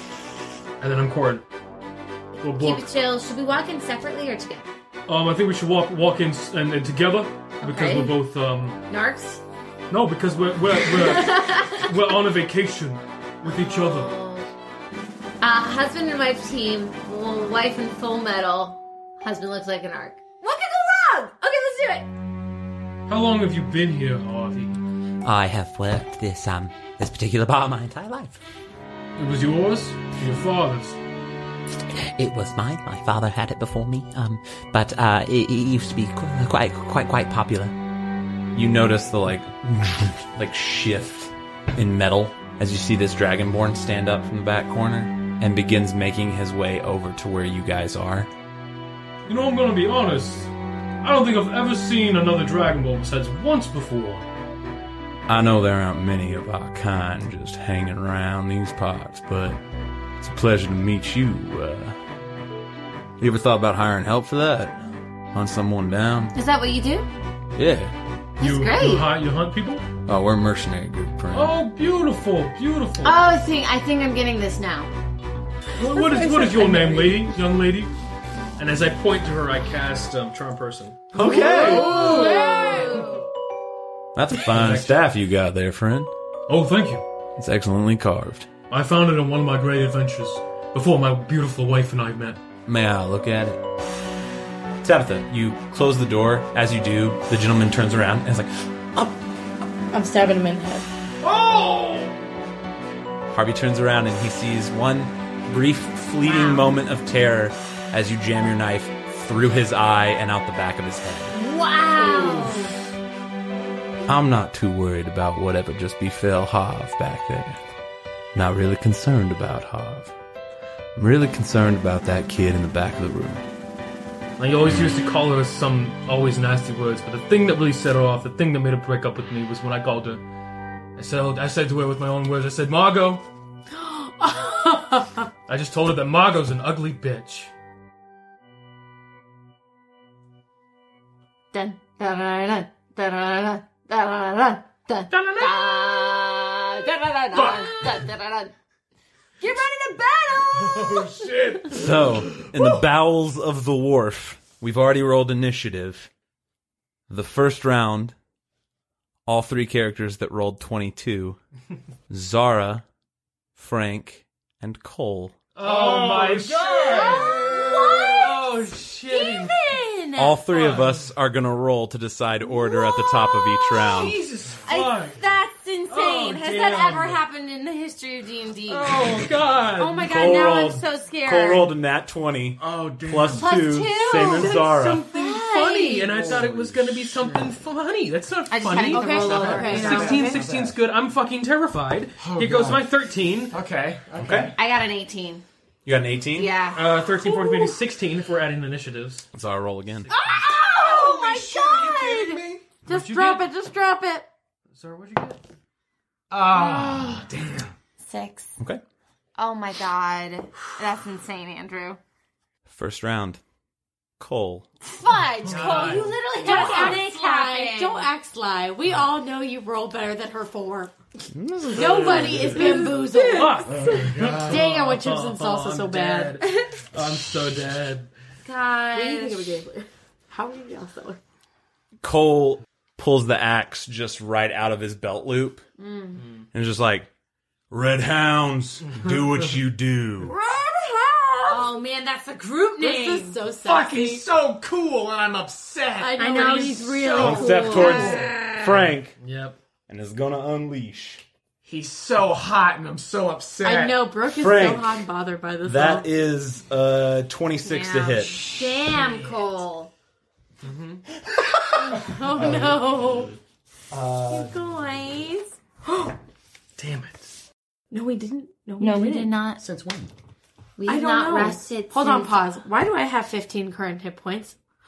And then I'm Corin. We'll blow. Keep it chill. Should we walk in separately or together? Um, I think we should walk walk in s- and, and together because Okay. we're both um Narcs? no because we're we're we're, we're on a vacation with each other. Uh, husband and wife team. Well, wife in full metal. Husband looks like an arc. What could go wrong? Okay, let's do it. How long have you been here, Harvey? I have worked this um this particular bar my entire life. It was yours, your father's. It was mine. My father had it before me. Um, but uh, it, it used to be qu- uh, quite quite quite popular. You notice the like like shift in metal as you see this dragonborn stand up from the back corner and begins making his way over to where you guys are. You know, I'm gonna be honest. I don't think I've ever seen another Dragon Ball besides once before. I know there aren't many of our kind just hanging around these parts, but it's a pleasure to meet you. Uh, you ever thought about hiring help for that? Hunt someone down? Is that what you do? Yeah. you, great. you hunt you hunt people? Oh, we're a mercenary group, friend. Oh, beautiful, beautiful. Oh, I think I think I'm getting this now. What- what is what is your name, lady, young lady? And as I point to her, I cast um, charm person. Okay. That's a fine staff you got there, friend. Oh, thank you. It's excellently carved. I found it in one of my great adventures before my beautiful wife and I met. May I look at it? Tabitha, you close the door. As you do, the gentleman turns around and is like, I'm stabbing him in the head. Oh! Harvey turns around and he sees one brief, fleeting moment of terror as you jam your knife through his eye and out the back of his head. Wow. I'm not too worried about whatever just befell Harv back there. Not really concerned about Harv. I'm really concerned about that kid in the back of the room. I always used to call her some always nasty words, but the thing that really set her off, the thing that made her break up with me, was when I called her. I said, I said to her with my own words, I said, Margot. Oh. I just told her that Margot's an ugly bitch. Dun dun dun dun dun dun dun dun dun. You're running a battle. Oh shit! So, in the bowels of the wharf, we've already rolled initiative. The first round, all three characters that rolled 22 Zara, Frank, and Cole Oh my god! Oh shit! all three of us are going to roll to decide order at the top of each round. Jesus I, fuck! that's insane. Oh, Has that damn. ever happened in the history of D and D? Oh Oh god! my god! Cole now rolled. I'm so scared. Cole rolled a nat 20 Oh damn! plus Um, Plus two, two. same as That's Zara. something funny, and I thought it was going to be something funny. That's not I just funny. kinda need to roll Okay. over. Okay. Yeah. 16, 16's good. I'm fucking terrified. Here goes my 13. Okay, Okay. I got an 18. You got an 18? Yeah. Uh, 13, 14, 15, 16 if we're adding initiatives. Zara, roll again. oh my god! me? Just you drop get? it. Just drop it. Sorry, what'd you get? Ah, Six. Okay. Oh my god. That's insane, Andrew. First round, Cole. Oh Fudge, Cole. You literally Don't have act sly. Don't act sly. We all know you roll better than her four. Nobody is Oh bamboozled. Fuck! Dang, I want chips and salsa so bad. Dead. I'm so dead. What do you think God. of a gambler? How are you also? Cole pulls the axe just right out of his belt loop and is just like, Red Hounds, do what you do. Oh man, that's a group name. This is so fuck, sexy. he's so cool, and I'm upset. I know, I know, but he's, he's really so- One cool. step towards Frank Yep. and is gonna unleash. He's so hot, and I'm so upset. I know Brooke is Frank. so hot and bothered by this. That song. is uh 26 to Yeah. hit. Damn, Cole. oh no! You guys. Damn it. No, we didn't. No, we No, didn't. we did not. Since when? We I have don't not know. rested. Hold on, since- pause. Why do I have 15 current hit points?